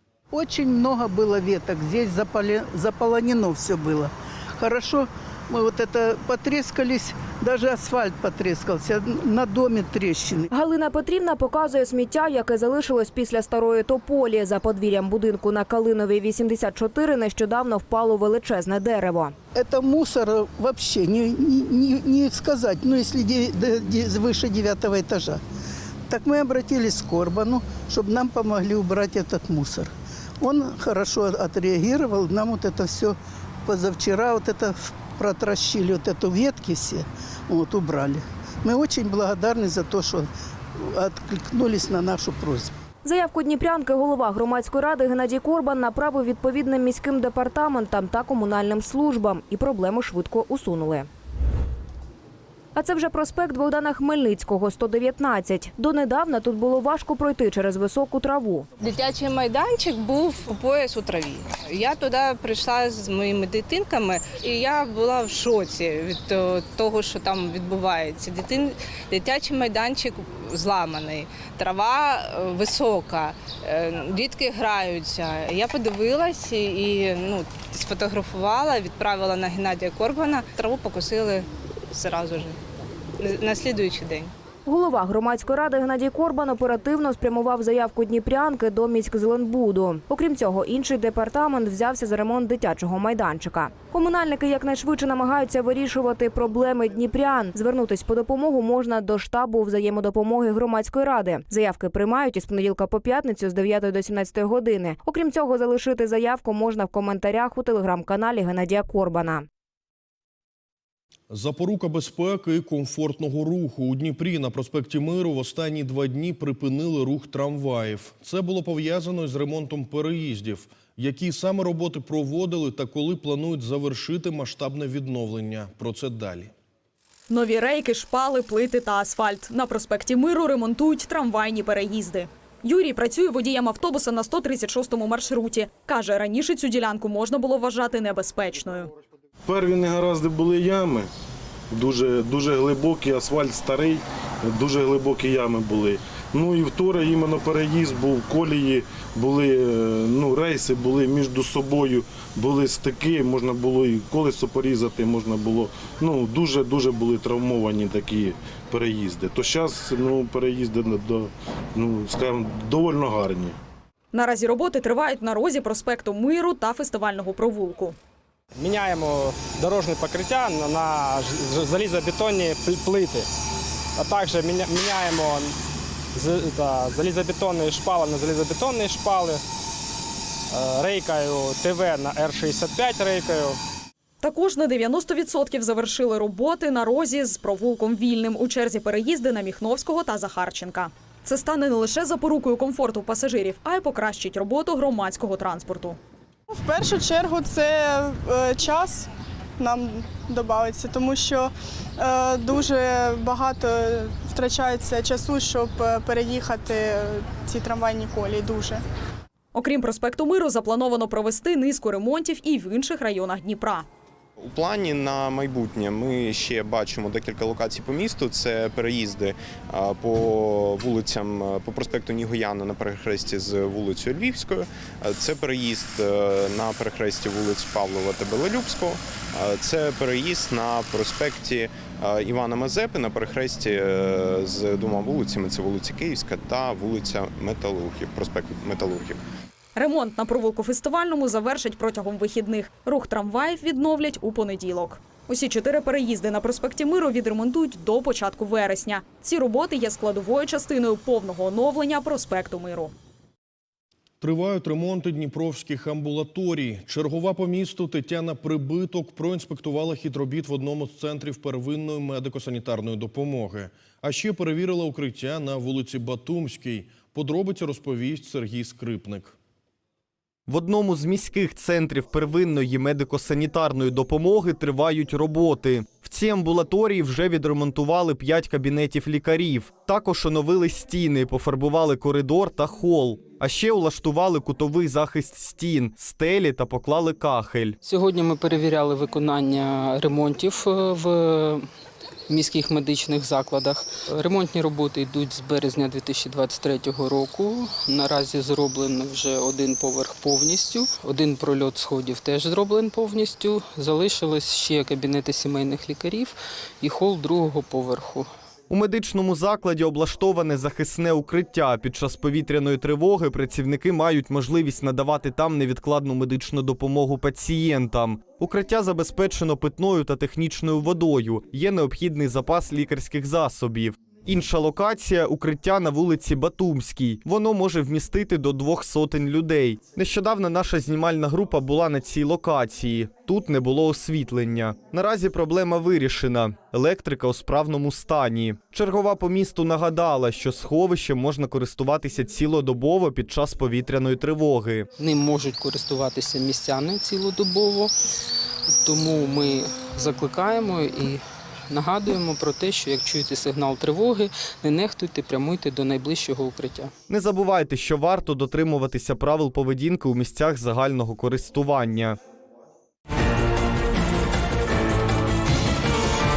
Очень много было веток. Здесь запали, заполонено все было. Хорошо, мы вот это потрескались, даже асфальт потрескался, на домі тріщини. Галина Петрівна показує сміття, яке залишилось після старої тополі. За подвір'ям будинку на Калиновій 84 нещодавно впало величезне дерево. Це мусор взагалі, не, не, не сказати, ну, якщо вище дев'ятого етажа. Так ми обратились к Корбану, щоб нам допомогли убрати этот мусор. Он хорошо отреагировал, нам вот это все позавчера вот это протращили, вот эту ветки все, вот убрали. Мы очень благодарны за то, что откликнулись на нашу просьбу. Заявку Дніпрянки голова громадської ради Геннадій Корбан направив відповідним міським департаментам та комунальним службам, і проблему швидко усунули. А це вже проспект Богдана Хмельницького, 119. Донедавна тут було важко пройти через високу траву. Дитячий майданчик був у пояс у траві. Я туди прийшла з моїми дитинками, і я була в шоці від того, що там відбувається. Дитин... Дитячий майданчик зламаний, трава е, висока, е, дітки граються. Я подивилась і- і ну, сфотографувала, відправила на Геннадія Корбана. Траву покосили зразу ж на слідуючий день. Голова громадської ради Геннадій Корбан оперативно спрямував заявку Дніпрянки до міськзеленбуду. Окрім цього, інший департамент взявся за ремонт дитячого майданчика. Комунальники якнайшвидше намагаються вирішувати проблеми дніпрян. Звернутись по допомогу можна до штабу взаємодопомоги громадської ради. Заявки приймають із понеділка по п'ятницю з 9 до 17 години. Окрім цього, залишити заявку можна в коментарях у телеграм-каналі Геннадія Корбана. Запорука безпеки і комфортного руху у Дніпрі на проспекті Миру в останні два дні припинили рух трамваїв. Це було пов'язано з ремонтом переїздів. Які саме роботи проводили та коли планують завершити масштабне відновлення? Про це далі. Нові рейки, шпали, плити та асфальт. На проспекті Миру ремонтують трамвайні переїзди. Юрій працює водієм автобуса на 136-му маршруті. Каже, раніше цю ділянку можна було вважати небезпечною. Перві негаразди були ями, дуже, дуже глибокі, асфальт старий, дуже глибокі ями були. Ну і вторе, іменно переїзд був, колії, були е, ну, рейси, були між собою, були стики, можна було і колесо порізати, можна було. Ну, дуже-дуже були травмовані такі переїзди. То зараз ну, переїзди до, ну, скажімо, доволі гарні. Наразі роботи тривають на розі проспекту Миру та фестивального провулку. Міняємо дорожнє покриття на- залізобетонні плити, а також міняємо залізобетонні шпали на залізобетонні шпали, е, рейкою ТВ на Р-65 рейкою. Також на 90% завершили роботи на розі з провулком вільним у черзі переїзди на Міхновського та Захарченка. Це стане не лише запорукою комфорту пасажирів, а й покращить роботу громадського транспорту. В першу чергу це е, час нам додається, тому що е, дуже багато втрачається часу, щоб е, переїхати ці трамвайні колії. Дуже. Окрім проспекту Миру, заплановано провести низку ремонтів і в інших районах Дніпра. У плані на майбутнє ми ще бачимо декілька локацій по місту. Це переїзди по вулицям по проспекту Нігояна на перехресті з вулицею Львівською. Це переїзд е, на перехресті вулиць Павлова та Белолюбського. Це переїзд на проспекті Івана Мазепи на перехресті е, з двома вулицями. Це вулиця Київська та вулиця Металургів, проспект Металургів. Ремонт на провулку фестивальному завершать протягом вихідних. Рух трамваїв відновлять у понеділок. Усі чотири переїзди на проспекті Миру відремонтують до початку вересня. Ці роботи є складовою частиною повного оновлення проспекту Миру. Тривають ремонти дніпровських амбулаторій. Чергова по місту Тетяна Прибиток проінспектувала хід робіт в одному з центрів первинної медико-санітарної допомоги. А ще перевірила укриття на вулиці Батумській. Подробиці розповість Сергій Скрипник. В одному з міських центрів первинної медико-санітарної допомоги тривають роботи. В цій амбулаторії вже відремонтували 5 кабінетів лікарів. Також оновили стіни, пофарбували коридор та хол. А ще улаштували кутовий захист стін, стелі та поклали кахель. Сьогодні ми перевіряли виконання ремонтів е, в міських медичних закладах. Ремонтні роботи йдуть з березня 2023 року. Наразі зроблено вже один поверх повністю. Один прольот сходів теж зроблений повністю. Залишились ще кабінети сімейних лікарів і хол другого поверху. У медичному закладі облаштоване захисне укриття. Під час повітряної тривоги працівники мають можливість надавати там невідкладну медичну допомогу пацієнтам. Укриття забезпечено питною та технічною водою. Є необхідний запас лікарських засобів. Інша локація укриття на вулиці Батумській. Воно може вмістити до двох сотень людей. Нещодавно наша знімальна група була на цій локації. Тут не було освітлення. Наразі проблема вирішена. Електрика у справному стані. Чергова по місту нагадала, що сховищем можна користуватися цілодобово під час повітряної тривоги. Ним можуть користуватися містяни цілодобово, тому ми закликаємо і нагадуємо про те, що як чуєте сигнал тривоги, не нехтуйте, прямуйте до найближчого укриття. Не забувайте, що варто дотримуватися правил поведінки у місцях загального користування.